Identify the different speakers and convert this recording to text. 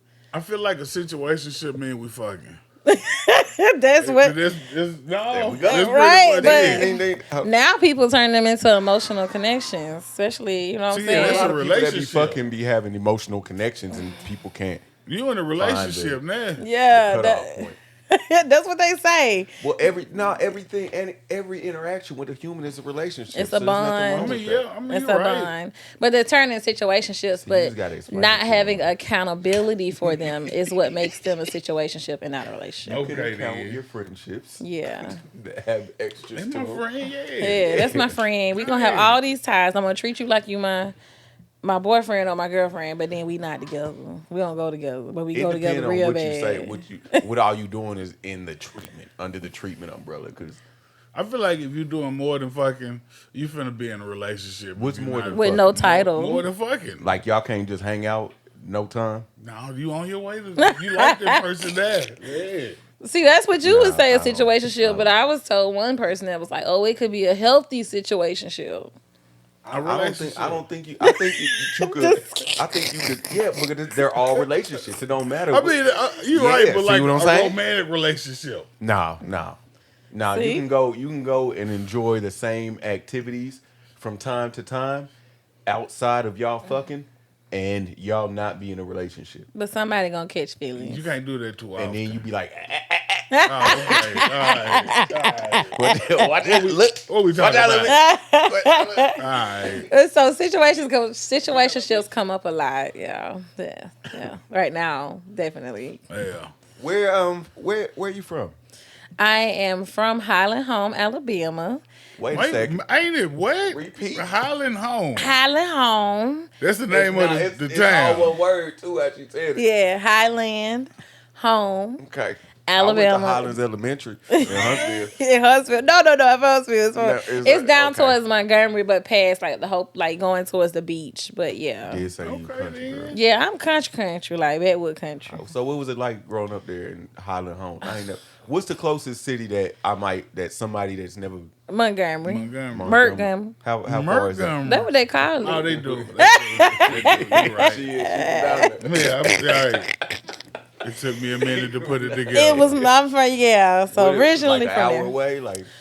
Speaker 1: I feel like a situation shit mean we fucking.
Speaker 2: that's what
Speaker 1: This, this, no,
Speaker 3: There we
Speaker 1: This
Speaker 3: go.
Speaker 1: pretty
Speaker 2: Right,
Speaker 1: much
Speaker 2: but-
Speaker 1: it.
Speaker 3: Ding, ding, ding. Oh,
Speaker 2: Now people turn them into emotional connections, especially you know what I'm
Speaker 1: See,
Speaker 2: saying.
Speaker 1: that's
Speaker 3: lot
Speaker 1: a
Speaker 3: of people that be
Speaker 1: relationship.
Speaker 3: fucking be having emotional connections and people can't.
Speaker 1: you in a relationship now.
Speaker 2: yeah,
Speaker 3: cut off
Speaker 2: that,
Speaker 3: point.
Speaker 2: that's what they say.
Speaker 3: Well, every now everything and every interaction with a human is a relationship.
Speaker 2: It's
Speaker 3: so
Speaker 2: a
Speaker 3: there's nothing
Speaker 1: I
Speaker 3: wrong
Speaker 2: bond.
Speaker 1: mean,
Speaker 3: with that.
Speaker 1: yeah, I mean,
Speaker 2: It's
Speaker 1: you're
Speaker 2: a
Speaker 1: right.
Speaker 2: bond, but they're turning situationships,
Speaker 3: just gotta
Speaker 2: but
Speaker 3: explain
Speaker 2: not
Speaker 3: it to
Speaker 2: having
Speaker 3: them.
Speaker 2: accountability for them is what makes them a situationship and not a relationship.
Speaker 1: Nope. Okay,
Speaker 3: You can count
Speaker 1: then.
Speaker 3: your friendships
Speaker 2: Yeah,
Speaker 3: that have extras
Speaker 1: And
Speaker 3: to
Speaker 1: my
Speaker 3: them.
Speaker 1: friend, yeah.
Speaker 2: yeah, that's my friend. We gonna have all these ties. I'm gonna treat you like you my my boyfriend or my girlfriend, but then we not together. We don't go together, but we
Speaker 3: It
Speaker 2: go
Speaker 3: depends
Speaker 2: together
Speaker 3: on
Speaker 2: real
Speaker 3: what
Speaker 2: bad.
Speaker 3: you say. What you, what all you doing is in the treatment under the treatment umbrella. Because
Speaker 1: I feel like if you're doing more than fucking, you finna be in a relationship.
Speaker 3: What's
Speaker 1: You're
Speaker 3: more
Speaker 1: not-
Speaker 3: than
Speaker 2: With
Speaker 3: fuck.
Speaker 2: no title.
Speaker 1: More than fucking.
Speaker 3: like y'all can't just hang out no time.
Speaker 1: No, you on your way to you like that person there. Yeah.
Speaker 2: See, that's what you would
Speaker 3: Nah,
Speaker 2: say
Speaker 3: I
Speaker 2: a
Speaker 3: don't-
Speaker 2: situationship, but I was told one person that was like, "Oh, it could be a healthy situationship."
Speaker 1: A
Speaker 3: I don't
Speaker 1: relationship.
Speaker 3: think. I don't think you. I think you, you could. I think you could. Yeah, because they're all relationships. It don't matter.
Speaker 1: I mean, uh, you're
Speaker 3: Yeah,
Speaker 1: right, but
Speaker 3: see
Speaker 1: like
Speaker 3: what I'm
Speaker 1: a
Speaker 3: saying?
Speaker 1: romantic relationship.
Speaker 3: No, no, no. You
Speaker 2: See?
Speaker 3: can go. You can go and enjoy the same activities from time to time, outside of y'all fucking, and y'all not be in a relationship.
Speaker 2: But somebody gonna catch feelings.
Speaker 1: You can't do that too often.
Speaker 3: And then you be like, "Ah,
Speaker 1: Oh, okay. All right. All right.
Speaker 3: what the- what the- look,
Speaker 1: What we
Speaker 3: what
Speaker 1: talking
Speaker 3: the-
Speaker 1: about?
Speaker 3: what-
Speaker 1: All right.
Speaker 2: Uh, So situations go, situationships come up a lot. Yeah, yeah, yeah. Right now, definitely.
Speaker 1: Yeah.
Speaker 3: Where um, where where you from?
Speaker 2: I am from Highland Home, Alabama.
Speaker 3: Wait, a
Speaker 1: Wait,
Speaker 3: second.
Speaker 1: ain't it what?
Speaker 3: Repeat.
Speaker 1: Highland Home.
Speaker 2: Highland Home,
Speaker 1: That's the name of
Speaker 3: Nah,
Speaker 1: the,
Speaker 3: it's-
Speaker 1: the
Speaker 3: it's
Speaker 1: town.
Speaker 3: all one word too. As you said it.
Speaker 2: yeah, Highland Home,
Speaker 3: Okay. I went
Speaker 2: Alabama.
Speaker 3: to Highlands Elementary in Huntsville.
Speaker 2: In Huntsville. No, no, no. In Huntsville. It's,
Speaker 3: No,
Speaker 2: it's,
Speaker 3: it's like-
Speaker 2: down
Speaker 3: okay.
Speaker 2: towards Montgomery, but past like the hope, like going towards the beach. But yeah.
Speaker 3: Did say
Speaker 1: Okay,
Speaker 3: you country girl.
Speaker 1: then.
Speaker 2: Yeah, I'm country country, like Redwood country.
Speaker 3: So what was it like growing up there in Highland Home? I ain't never, what's the closest city that I might that somebody that's never
Speaker 2: Montgomery.
Speaker 1: Montgomery.
Speaker 2: Montgomery.
Speaker 3: How how far is that?
Speaker 1: Montgomery.
Speaker 2: That's what they call it.
Speaker 1: Oh, they do. They do. They do. You're right.
Speaker 3: She is, she from down there.
Speaker 1: Yeah, I'm sorry. It took me a minute to put it together.
Speaker 2: it was not from yeah. So
Speaker 3: What is it,
Speaker 2: originally
Speaker 3: like an
Speaker 2: from
Speaker 3: hour
Speaker 2: there.
Speaker 3: away, like